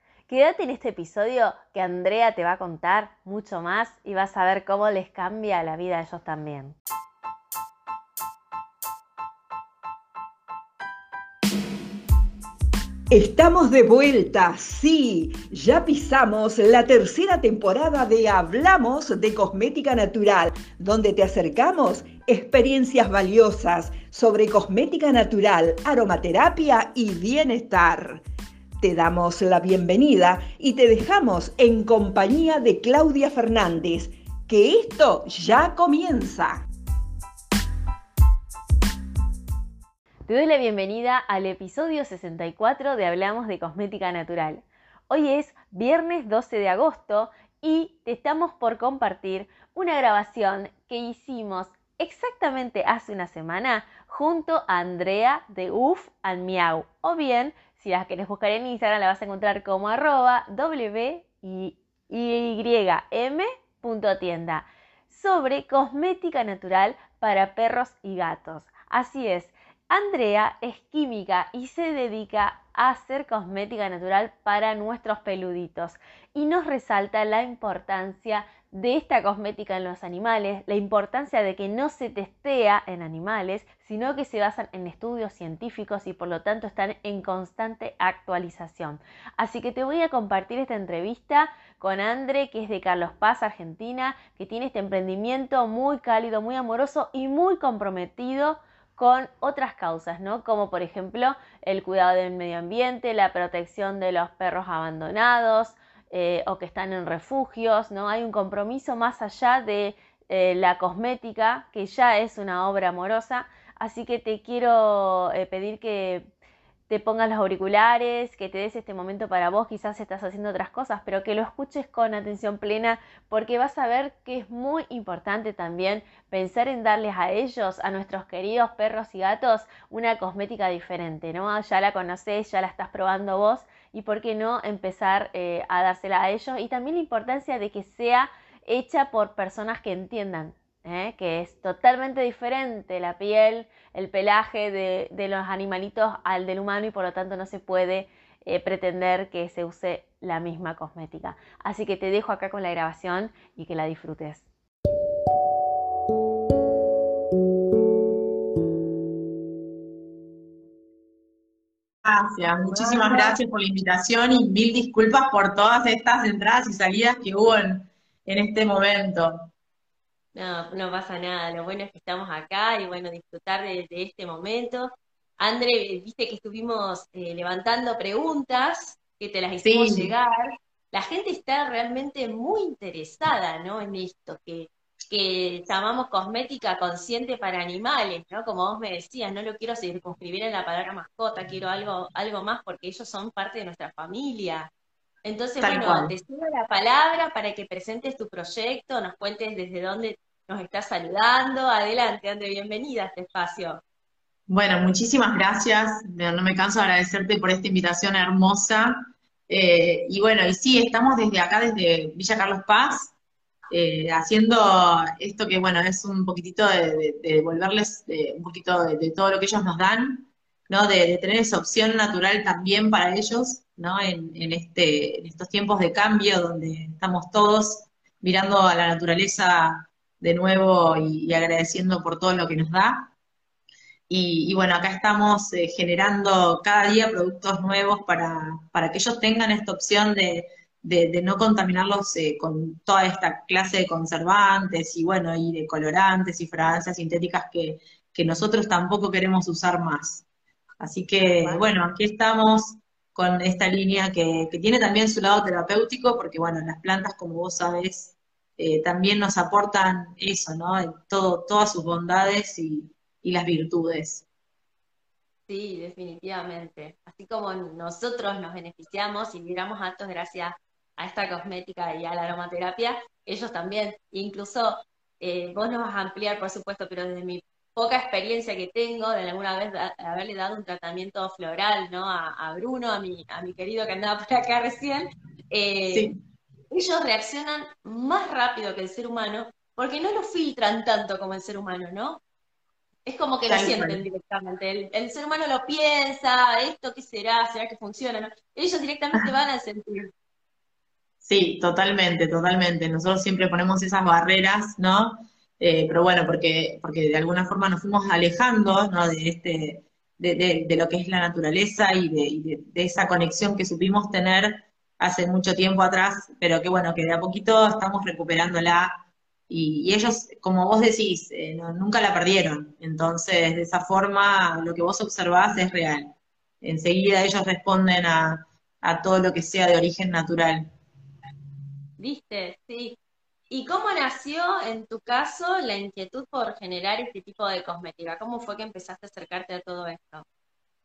Quédate en este episodio que Andrea te va a contar mucho más y vas a ver cómo les cambia la vida a ellos también. Estamos de vuelta, sí, ya pisamos la tercera temporada de Hablamos de Cosmética Natural, donde te acercamos experiencias valiosas sobre cosmética natural, aromaterapia y bienestar. Te damos la bienvenida y te dejamos en compañía de Claudia Fernández, que esto ya comienza. Te doy la bienvenida al episodio 64 de Hablamos de Cosmética Natural. Hoy es viernes 12 de agosto y te estamos por compartir una grabación que hicimos exactamente hace una semana junto a Andrea de Uf and Miau. O bien, si las querés buscar en Instagram, la vas a encontrar como arroba tienda sobre cosmética natural para perros y gatos. Así es, Andrea es química y se dedica a hacer cosmética natural para nuestros peluditos y nos resalta la importancia de esta cosmética en los animales, la importancia de que no se testea en animales, sino que se basan en estudios científicos y por lo tanto están en constante actualización. Así que te voy a compartir esta entrevista con Andre, que es de Carlos Paz, Argentina, que tiene este emprendimiento muy cálido, muy amoroso y muy comprometido con otras causas, ¿no? Como por ejemplo el cuidado del medio ambiente, la protección de los perros abandonados eh, o que están en refugios, ¿no? Hay un compromiso más allá de eh, la cosmética, que ya es una obra amorosa, así que te quiero eh, pedir que te pongas los auriculares, que te des este momento para vos, quizás estás haciendo otras cosas, pero que lo escuches con atención plena porque vas a ver que es muy importante también pensar en darles a ellos, a nuestros queridos perros y gatos, una cosmética diferente, ¿no? Ya la conoces, ya la estás probando vos y por qué no empezar eh, a dársela a ellos y también la importancia de que sea hecha por personas que entiendan ¿eh? que es totalmente diferente la piel, el pelaje de, los animalitos al del humano y por lo tanto no se puede eh, pretender que se use la misma cosmética. Así que te dejo acá con la grabación y que la disfrutes. Gracias, muchísimas gracias por la invitación y mil disculpas por todas estas entradas y salidas que hubo en este momento. No, no pasa nada. Lo bueno es que estamos acá y bueno, disfrutar de, este momento. André, viste que estuvimos eh, levantando preguntas que te las hicimos llegar. La gente está realmente muy interesada, ¿no? En esto, que, que llamamos cosmética consciente para animales, ¿no? Como vos me decías, no lo quiero circunscribir en la palabra mascota, quiero algo, algo más porque ellos son parte de nuestra familia. Entonces, bueno, te cedo la palabra para que presentes tu proyecto, nos cuentes desde dónde nos estás saludando. Adelante, André, bienvenida a este espacio. Bueno, muchísimas gracias. No me canso de agradecerte por esta invitación hermosa. Eh, y bueno, y sí, estamos desde acá, desde Villa Carlos Paz, eh, haciendo esto que, bueno, es un poquitito de, devolverles un poquito de, todo lo que ellos nos dan, ¿no? De, tener esa opción natural también para ellos, ¿no? En, este, en estos tiempos de cambio donde estamos todos mirando a la naturaleza de nuevo y, agradeciendo por todo lo que nos da. Y, bueno, acá estamos eh, generando cada día productos nuevos para, para, que ellos tengan esta opción de, de, no contaminarlos eh, con toda esta clase de conservantes y bueno, y de colorantes y fragancias sintéticas que, que nosotros tampoco queremos usar más. Así que bueno, aquí estamos con esta línea que, tiene también su lado terapéutico, porque bueno, las plantas, como vos sabés, eh, también nos aportan eso, ¿no? Todas sus bondades y, las virtudes. Sí, definitivamente. Así como nosotros nos beneficiamos y vibramos altos gracias a esta cosmética y a la aromaterapia, ellos también. Incluso eh, vos nos vas a ampliar, por supuesto, pero desde mi poca experiencia que tengo de alguna vez haberle dado un tratamiento floral, ¿no? A, Bruno, a mi, a mi querido que andaba por acá recién. Eh, sí ellos reaccionan más rápido que el ser humano porque no lo filtran tanto como el ser humano, ¿no? Es como que lo sienten directamente. El, ser humano lo piensa, esto qué será, será que funciona, Ellos directamente van a sentir. Sí, totalmente, totalmente. Nosotros siempre ponemos esas barreras, ¿no? Eh, pero bueno, porque, porque de alguna forma nos fuimos alejando. De este, de, de, lo que es la naturaleza y, de, esa conexión que supimos tener hace mucho tiempo atrás, pero que bueno, que de a poquito estamos recuperándola y, ellos, como vos decís, eh, nunca la perdieron. Entonces, de esa forma, lo que vos observás es real. Enseguida ellos responden a, todo lo que sea de origen natural. ¿Viste? Sí. ¿Y cómo nació, en tu caso, la inquietud por generar este tipo de cosmética? ¿Cómo fue que empezaste a acercarte a todo esto?